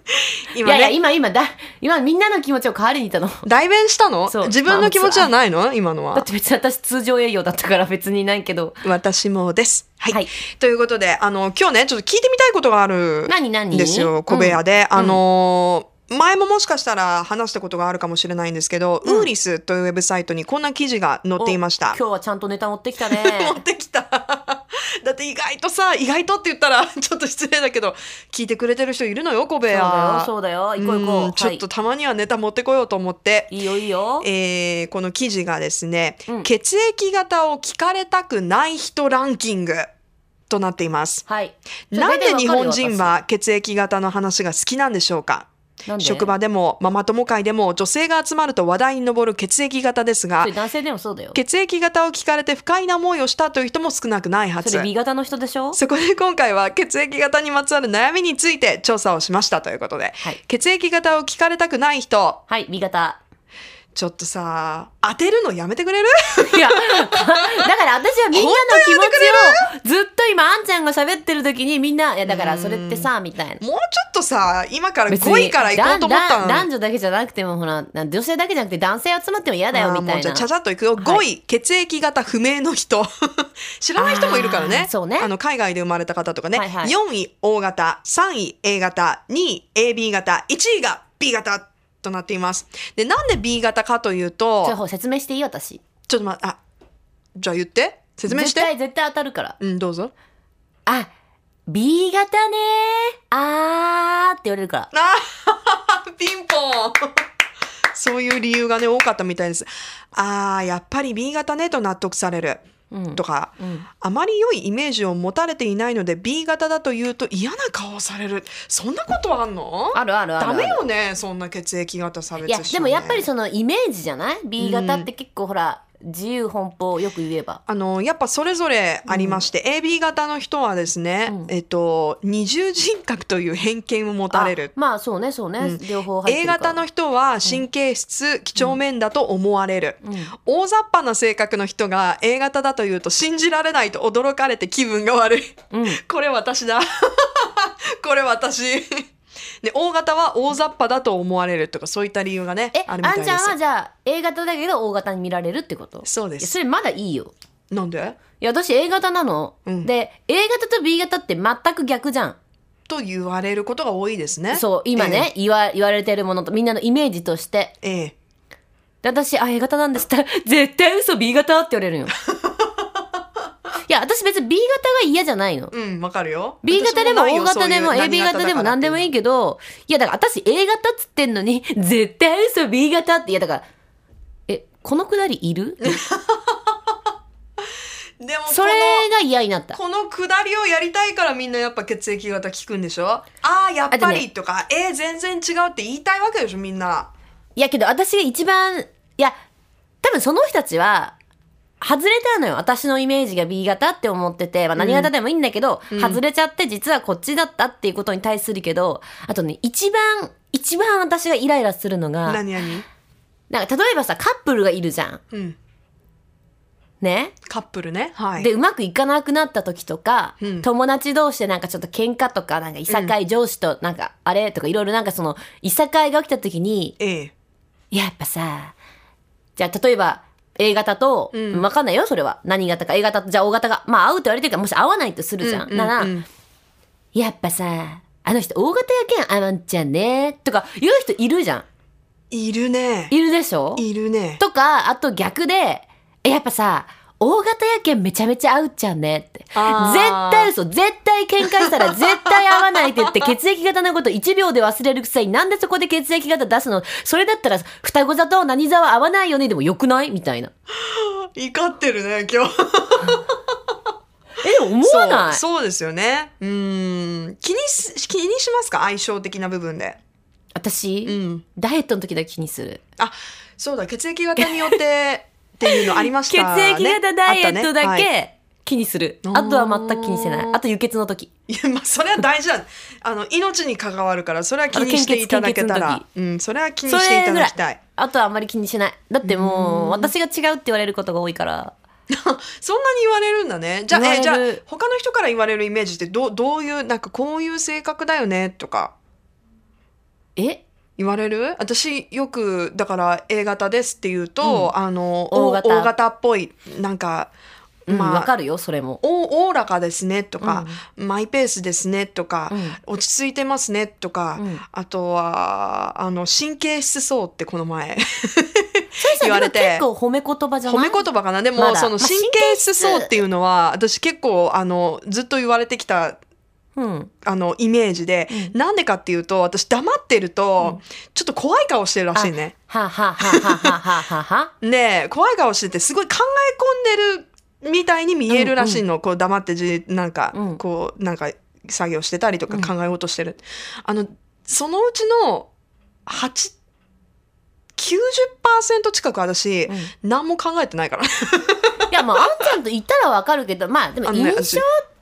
今やいや、ね今今だ、今みんなの気持ちを変わりにいたの。だ代弁したのそう自分の気持ちはないの今のっはて別に私通常営業だったから別にないけど。私もですはい、はいということであの今日ねちょっと聞いてみたいことがある何何んですよ小部屋で、あのー前ももしかしたら話したことがあるかもしれないんですけど、ウーリスというウェブサイトにこんな記事が載っていましたお。今日はちゃんとネタ持って きた持っね。てきた。だって意外とさ、意外とって言ったら ちょっと失礼だけど、聞いてくれてる人いるのよ、小部屋。そうだよ、そうだよ。行こう行こう。うんちょっはとたまにはネタ持ってこようと思ってい、、いいよいいよ。えーこの記事がですね、うん血液型を聞かれたくない人ランキングとなっています。はい。なんで日本人ちょっと大体わかは血液型の話が好きなんでしょうかるよ私なんで職場でもママ友会でも女性が集まると話題に上る血液型ですがそれ、男性でもそうだよ。血液型を聞かれて不快な思いをしたという人も少なくないはずそれ B 型の人でしょそこで今回は血液型にまつわる悩みについて調査をしましたということで、はい血液型を聞かれたくない人はい、B 型。ちょっとさ当てるのやめてくれるいや、だから私はみんなの気持ちをずっと今、あんちゃんが喋ってる時にみんな、いやだからそれってさ、みたいな。もうちょっとさ今から別5位から行こうと思っだたんだのん男女だけじゃなくても、ほら、な女性だけじゃなくて男性集まっても嫌だよ、あーみたもういじゃなあ。ちゃちゃっといくよ、い5位血液型不明の人 知らない人もいるからねあーそうねあの海外で生まれた方とかね、はいはい4位 O 型3位 A 型2位 AB 型1位が B 型となっていますでなんで B 型かというとちょっと説明していい私。ちょっと待って、あ、じゃあ言って。説明し絶対、て。絶対当たるから。うん、どうぞ。あ、B 型ねあーって言われるから。あ ーピンポン そういう理由がね、多かったみたいです。あー、やっぱり B 型ねと納得される。うんとか、うんあまり良いイメージを持たれていないので B 型だと言うと嫌な顔をされる。そんなことあんのあるあるあるダある。メよね、そんな血液型差別いや、しでもやっぱりそそのイメージじゃない ?B 型って結構ほら、自由奔放よく言えば。あのやっぱそれぞれありまして、AB 型の人はですね、うんえっと二重人格という偏見を持たれるあまあそうねそうね、うん両方入って A るから型の人は神経質、几帳面だと思われる、うん大雑把な性格の人が A 型だというと信じられないと驚かれて気分が悪いうんこれ私だ これ私で O 型は大雑把だと思われるとかそういった理由がねえあるあみたいんでちすゃんはじゃあ A 型だけど O 型に見られるってことそうでいやすそれまだいいよなんでいや私 A 型なの、うんで A 型と B 型って全く逆じゃんと言われることが多いですねそう今ね、言わ言われてるものとみんなのイメージとしてええええで私あ A 型なんですって言ったら 絶対嘘 B 型って言われるよ いや私別に B 型が嫌じゃないのうんわかるよ B 型でも O 型でも AB 型でも何でもいいいけど、いやだから私 A 型っつってんのに、絶対嘘 B 型って、いやだから、え、このくだりいるでもそれが嫌になった。この下りをやりたいからみんなやっぱ血液型聞くんでしょああやっぱあとりねとか、えー、全然違うって言いたいわけでしょみんないやけど私が一番、いや、多分その人たちは、外れたのよ。私のイメージが B 型って思ってて、まあ何型でもいいんだけど、外れちゃって実はこっちだったっていうことに対するけど、あとね、一番、一番私がイライラするのが、何々なんか例えばさ、カップルがいるじゃん。うんねカップルねはいでうまくいかなくなった時とか、うん友達同士でなんかちょっと喧嘩とかなんかいさかい上司となんかあれとかいろいろなんかそのいさかいが起きた時にええやっぱさじゃあ例えば A 型と、うんわかんないよそれは何型か A 型とじゃあ O 型がまあ合うと言われてるからもし合わないとするじゃん。ううなら、うんやっぱさあの人 O 型やけんあまんちゃんねとか言う人いるじゃん。いるねいるでしょいるねとか、あと逆で、えやっぱさ、大型やけんめちゃめちゃ合うっちゃうねって。絶あー対嘘。絶対喧嘩したら絶対合わないって言って、血液型のこと1秒で忘れるくせになんでそこで血液型出すのそれだったら双子座と何座は合わないよねでもよくないみたいな。怒ってるね今日え、でも思わないそうそうですよねうん気にし気にしますか相性的な部分で私、うんダイエットの時だけ気にする。あそうだ血液型によってっていうのありまし 血たね液型ダイエットだあったねはいけ、気にするあーあとは全く気にしてないあと輸血の時いや、まあ、それは大事だ。あの、命に関わるから、それは気にしていただけたあのら献。うん、それは気にそしていれたぐだらいきたい。あとはあんまり気にしないだってもう私が違うって言われることが多いから そんなに言われるんだね。じゃあ、言われえ、るじゃあ、他の人から言われるイメージって、どう、どういう、なんか、こういう性格だよね、とか。え言われる私よくだから A 型ですって言うと、あの O O 型 O 型っぽいなんかうん、まあわかるよそれもおおおらかですねとか、マイペースですねとか、落ち着いてますねとか、うんあとはあの神経質そうってこの 前言言わわれれてて結構褒め言葉じゃ褒ないめ言葉かなでも、まだそのまあ神経質そうっていうのは私結構あのずっと言われてきたうんあのイメージで、なんでかっていうと私黙ってると、ちょっと怖い顔してるらしいね。ははははははははで怖い顔しててすごい考え込んでるみたいに見えるらしいの、こう黙ってじなんか、うんこうなんか作業してたりとか考え事してる、あのそのうちの8 90%近く私、何も考えてないからいやまああんちゃんと言ったらわかるけどまあでもあのね印私象、